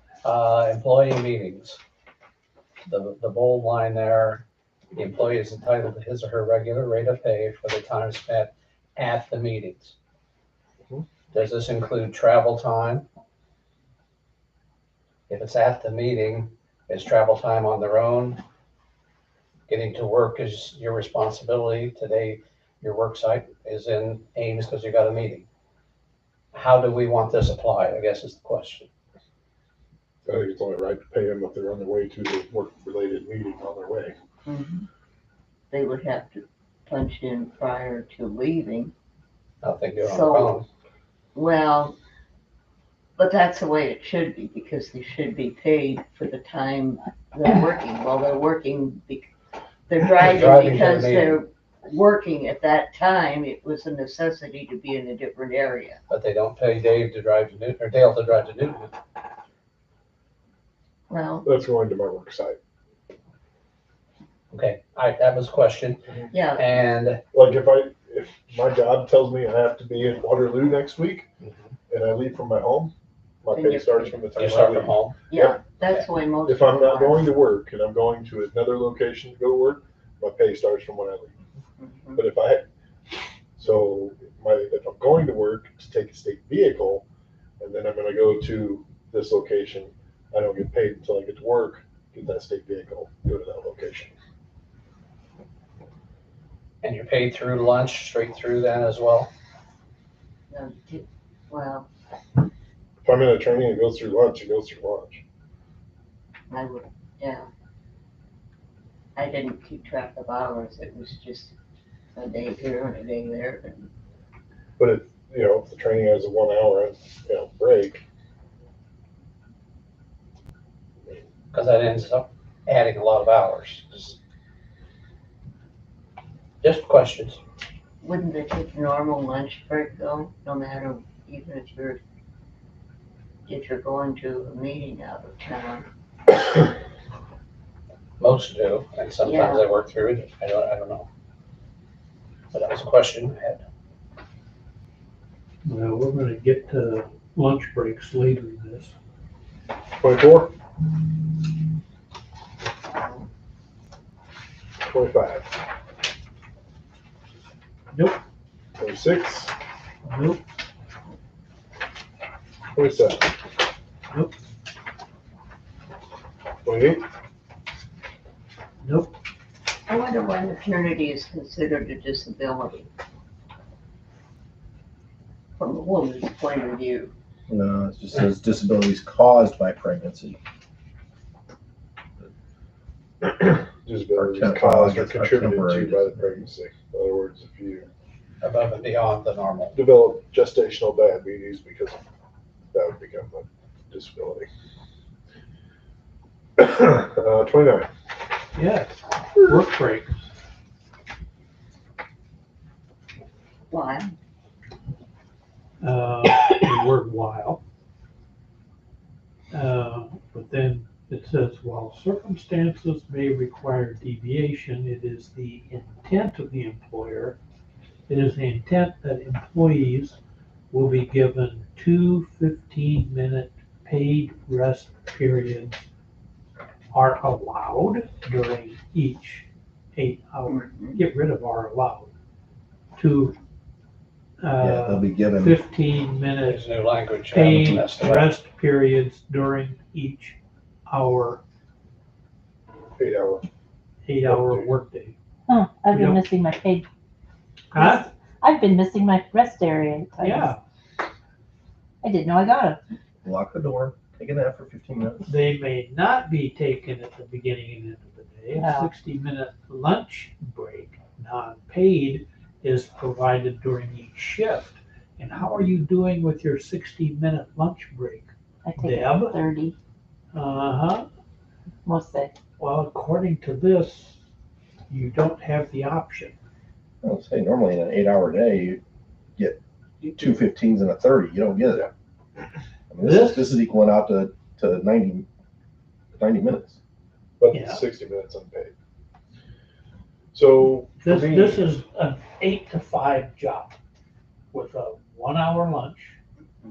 Uh, employee meetings. The, the bold line there, the employee is entitled to his or her regular rate of pay for the time spent at the meetings. Mhm. Does this include travel time? If it's at the meeting, is travel time on their own? Getting to work is your responsibility. Today, your work site is in Ames because you got a meeting. How do we want this applied, I guess is the question. I think it's only right to pay them if they're on their way to the work-related meeting on their way. Mhm. They would have to punch in prior to leaving. I don't think they're on So- their own. Well, but that's the way it should be because they should be paid for the time they're working. Well, they're working, bec- they're driving driving to the because they're working at that time. It was a necessity to be in a different area. But they don't pay Dave to drive to Newton, or Dale to drive to Newton. Well, That's going to my work site. Okay, all right, that was a question. yeah, And Like if I, if my job tells me I have to be in Waterloo next week and I leave from my home, my Then pay you're- starts from the time you I start from leave. home. yeah, that's the way most. If I'm people not are. going to work and I'm going to another location to go to work, my pay starts from when I leave. Mhm. But if I, so my, if I'm going to work to take a state vehicle, and then I'm gonna go to this location, I don't get paid until I get to work, get that state vehicle, go to that location. And you're paid through lunch, straight through then as well. No, di- Well, If I'm in a training, it goes through lunch, it goes through lunch. I would, yeah. I didn't keep track of hours, it was just a day here and a day there, and You know, if the training has a one hour, you know, break, Because that ends up adding a lot of hours. Just- Just questions. wouldn't they take a normal lunch break though, no matter, even if you're, if you're going to a meeting out of town? Most do, and sometimes I work through it. I don't, I don't know. But that was a question I had. Well, we're gonna get to lunch breaks later in this. twenty-four? Twenty-five? Nope. Twenty-six, Nope, twenty-seven? Nope. Twenty-eight? nope, I wonder why maternity is considered a disability. From a woman's point of view, No, Uh, it just says disabilities caused by pregnancy. disabilities Or temp- caused or or contributed temporary to by the disability. pregnancy. In other words, if you Above and beyond the normal. develop gestational diabetes because that would become a disability. Uh, twenty-nine, yes, work breaks. why? uh, the word while. Uh, but then it says, while circumstances may require deviation, it is the intent of the employer, it is the intent that employees will be given two 15-minute paid rest periods are allowed during each eight-hour, Mhm. get rid of are allowed, to, Yeah, uh, they'll be given, fifteen minute There's new language. I haven't paid messed it up. rest periods during each hour, eight hour. eight hour workday. Huh, I've been Yep. missing my paid. Huh? I've been missing my rest area. times. Yeah, I didn't know I got 'em. lock the door, take a nap for fifteen minutes. they may not be taken at the beginning and end of the day. A No. sixty minute lunch break, non-paid, is provided during each shift. And how are you doing with your sixty minute lunch break? I take it Deb? at thirty, Uh-huh, most days. well, according to this, you don't have the option. I would say normally in an eight-hour day, you get two 15s and a thirty, you don't get it. I mean, this, This- is- this is equaling out to, to 90 90 minutes. But Yeah. sixty minutes unpaid. So for This, me, this is an eight to five job with a one hour lunch